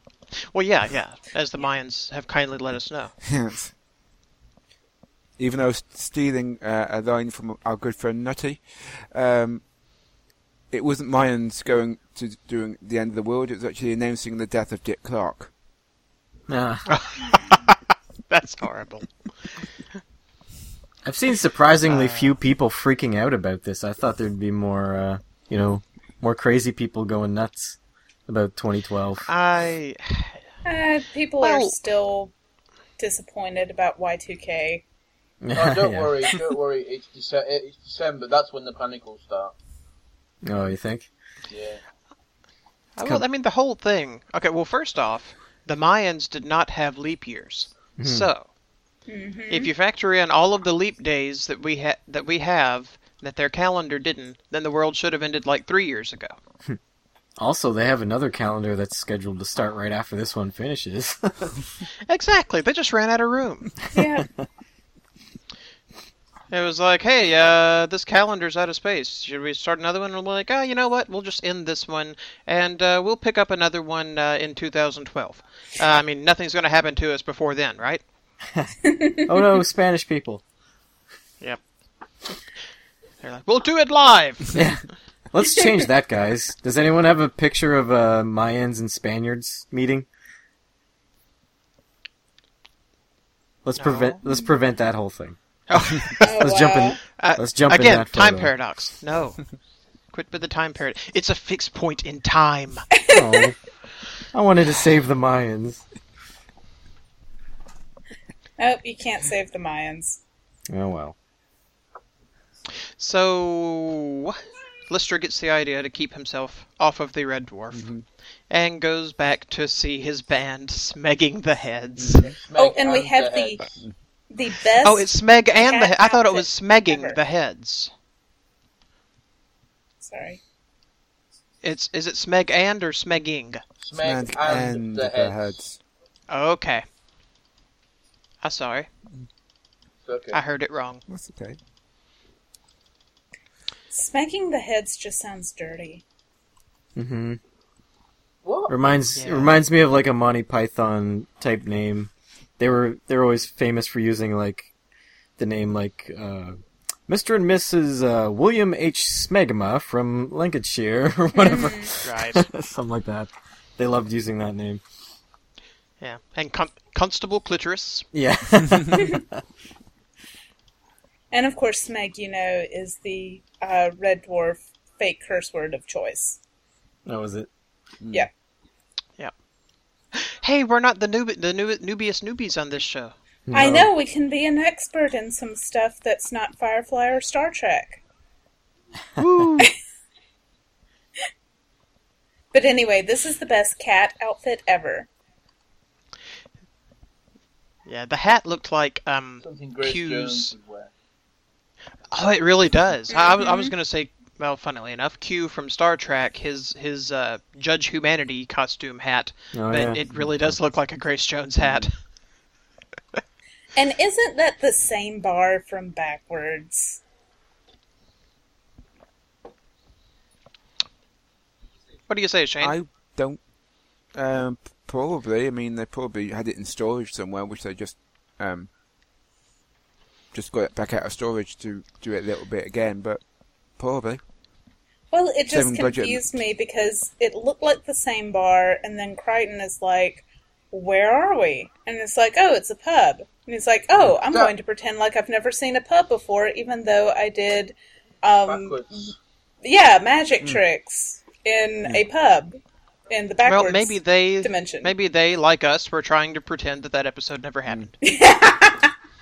Well, yeah, yeah, as the Mayans have kindly let us know. Yes. Even though s- stealing uh, a line from our good friend Nutty, um, it wasn't Mayans going to doing the end of the world. It was actually announcing the death of Dick Clark. Uh, That's horrible. I've seen Uh. surprisingly few people freaking out about this. I thought there'd be more, uh, you know, more crazy people going nuts about 2012. Oh, I Uh, people are Well- still disappointed about Y2K. Oh, don't Yeah. worry, don't worry. It's, Dece- it's December. That's when the panic will start. Oh, you think? Yeah. Uh, Well, I mean, the whole thing. Okay, well, first off, the Mayans did not have leap years, so if you factor in all of the leap days that we ha- that we have that their calendar didn't, then the world should have ended like three years ago. Also, they have another calendar that's scheduled to start right after this one finishes. Exactly, they just ran out of room. Yeah. It was like, hey, uh, this calendar's out of space. Should we start another one? And we're like, oh, you know what? We'll just end this one, and uh, we'll pick up another one uh, in 2012. Uh, I mean, nothing's going to happen to us before then, right? oh no, Spanish people. Yep. They're like, we'll do it live. Let's change that, guys. Does anyone have a picture of uh, Mayans and Spaniards meeting? Let's prevent. Let's prevent that whole thing. Oh. Oh, Let's wow. jump in. Uh, Let's jump in again. that time photo. paradox. No, quit with the time paradox. It's a fixed point in time. Oh, I wanted to save the Mayans. Oh, you can't save the Mayans. Oh well. So Lister gets the idea to keep himself off of the red dwarf, Mm-hmm. and goes back to see his band smegging the heads. Mm-hmm. Oh, and we have the heads. the best. Oh, it's smeg and the. He- I thought it was smegging Ever. the heads. sorry. It's is it smeg and or smegging? Smeg Smeg and, the heads. Okay. I'm sorry, Okay. Ah. I heard it wrong. That's okay. Smacking the heads just sounds dirty. hmm What? Reminds Yeah. reminds me of like a Monty Python type name. They were they're always famous for using like the name like uh, Mr. and Mrs. Uh, William H. Smegma from Lancashire or whatever, Right. something like that. They loved using that name. yeah. And con- Constable Clitoris. Yeah. And of course, Smeg, you know, is the uh, red dwarf fake curse word of choice. that was it. Yeah. Hey, we're not the noob the noob- noobiest newbies on this show. I No. know we can be an expert in some stuff that's not Firefly or Star Trek. Woo! But anyway, this is the best cat outfit ever. yeah, the hat looked like um Something Grace Q's. Jones would wear. Oh, it really does. I I, was- I Mm-hmm. was gonna say, well, funnily enough, Q from Star Trek, his his uh, Judge Humanity costume hat, Oh, but yeah. it really does look like a Grace Jones hat. And isn't that the same bar from Backwards? What do you say, Shane? I don't. Um, p- probably. I mean, they probably had it in storage somewhere, which they just um, just got it back out of storage to do it a little bit again. But probably. Well, it just Same budget. confused me because it looked like the same bar, and then Crichton is like, Where are we? And it's like, Oh, it's a pub. And he's like, Oh, I'm Yeah. going to pretend like I've never seen a pub before, even though I did, um, Backwards. yeah, Hmm. magic tricks in a pub in the backwards. well, maybe they dimension. maybe they like us were trying to pretend that that episode never happened. Mm.